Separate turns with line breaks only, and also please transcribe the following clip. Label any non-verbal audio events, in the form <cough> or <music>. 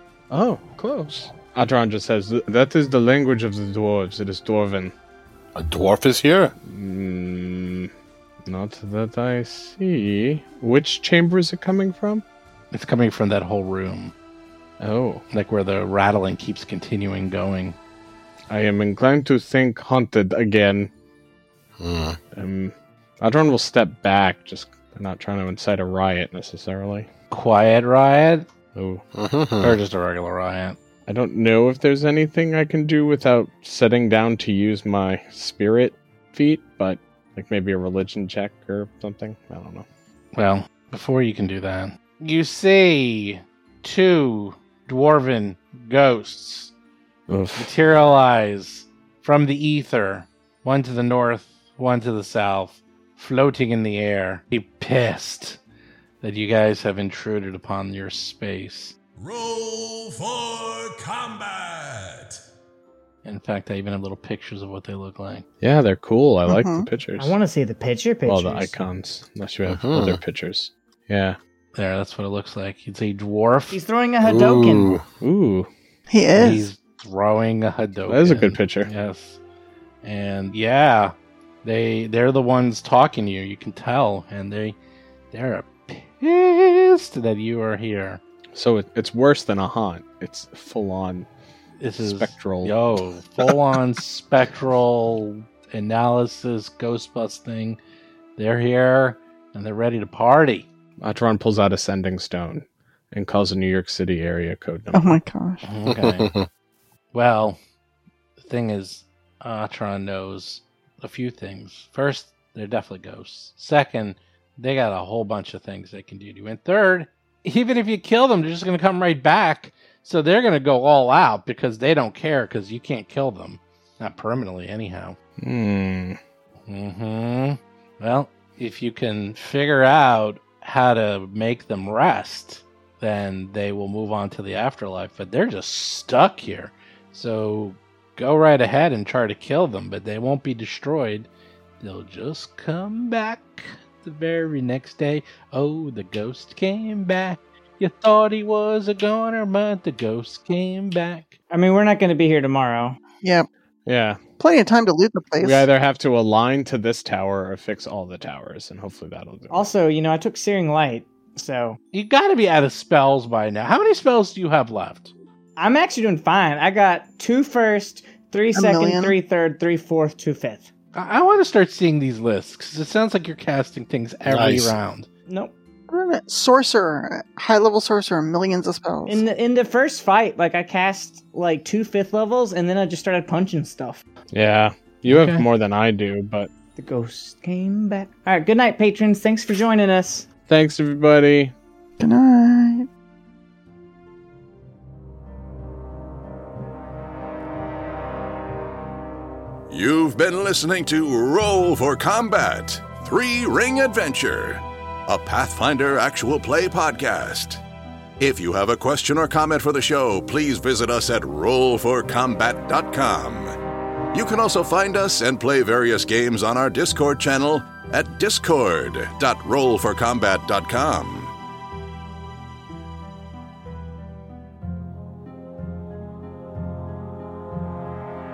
Oh, close. Atron just says, That is the language of the dwarves. It is Dwarven.
A dwarf is here?
Mm, not that I see. Which chamber is it coming from?
It's coming from that whole room,
Oh,
like where the rattling keeps continuing going.
I am inclined to think haunted again.
Hmm. <laughs>
Um, Adron will step back, just not trying to incite a riot necessarily.
Quiet riot
Oh,
Mhm.
or just a regular riot.
I don't know if there's anything I can do without setting down to use my spirit feat, but like maybe a religion check or something. I don't know.
Well, before you can do that, you see two dwarven ghosts
Oof.
materialize from the ether, one to the north, one to the south, floating in the air. Be pissed that you guys have intruded upon your space.
Roll for combat.
In fact, I even have little pictures of what they look like.
Yeah, they're cool. I like the
Mhm.
pictures.
Uh-huh. I want to see the picture pictures.
Well, the icons, unless you have
Mhm.
other pictures. Yeah.
There, that's what it looks like. It's a dwarf.
He's throwing a Hadoken.
Ooh.
Ooh,
He
and
is.
He's throwing a Hadoken.
Eh. that is a good picture.
Yes. And yeah, they they're the ones talking to you. You can tell, and they they're pissed that you are here.
So it, it's worse than a haunt. It's full on
This is
spectral.
yo full
<laughs>
on spectral analysis ghost busting. They're here and they're ready to party.
Atron pulls out a sending stone and calls a New York City area code
Oh
number.
my gosh.
Okay. well, the thing is, Atron knows a few things. First, they're definitely ghosts. Second, they got a whole bunch of things they can do to you. And third, even if you kill them, they're just going to come right back. So they're going to go all out because they don't care because you can't kill them. Not permanently, anyhow.
Hmm.
hmm Well, if you can figure out how to make them rest, then they will move on to the afterlife. But they're just stuck here. So go right ahead and try to kill them, but they won't be destroyed. They'll just come back the very next day. Oh, the ghost came back. You thought he was a goner, but the ghost came back.
I mean, we're not going to be here tomorrow.
Yeah.
Yeah.
Plenty of time to loot the place.
We either have to align to this tower or fix all the towers, and hopefully that'll do. it.
Also, you know, I took Searing Light, so
You got to be out of spells by now. How many spells do you have left?
I'm actually doing fine. I got two first, three second,
million.
three third, three fourth, two fifth.
I, I want to start seeing these lists 'cause it sounds like you're casting things every
Nice.
round.
Nope.
sorcerer, high level sorcerer, millions of spells.
In the in the first fight, like I cast like two fifth levels, and then I just started punching stuff.
Yeah, you
Okay.
have more than I do, but
The ghost came back. All right. Good night, patrons. Thanks for joining us.
thanks everybody.
Good night.
You've been listening to Roll for Combat Three Ring Adventure, a Pathfinder actual play podcast. If you have a question or comment for the show, please visit us at rollforcombat.com. You can also find us and play various games on our Discord channel at discord.rollforcombat.com.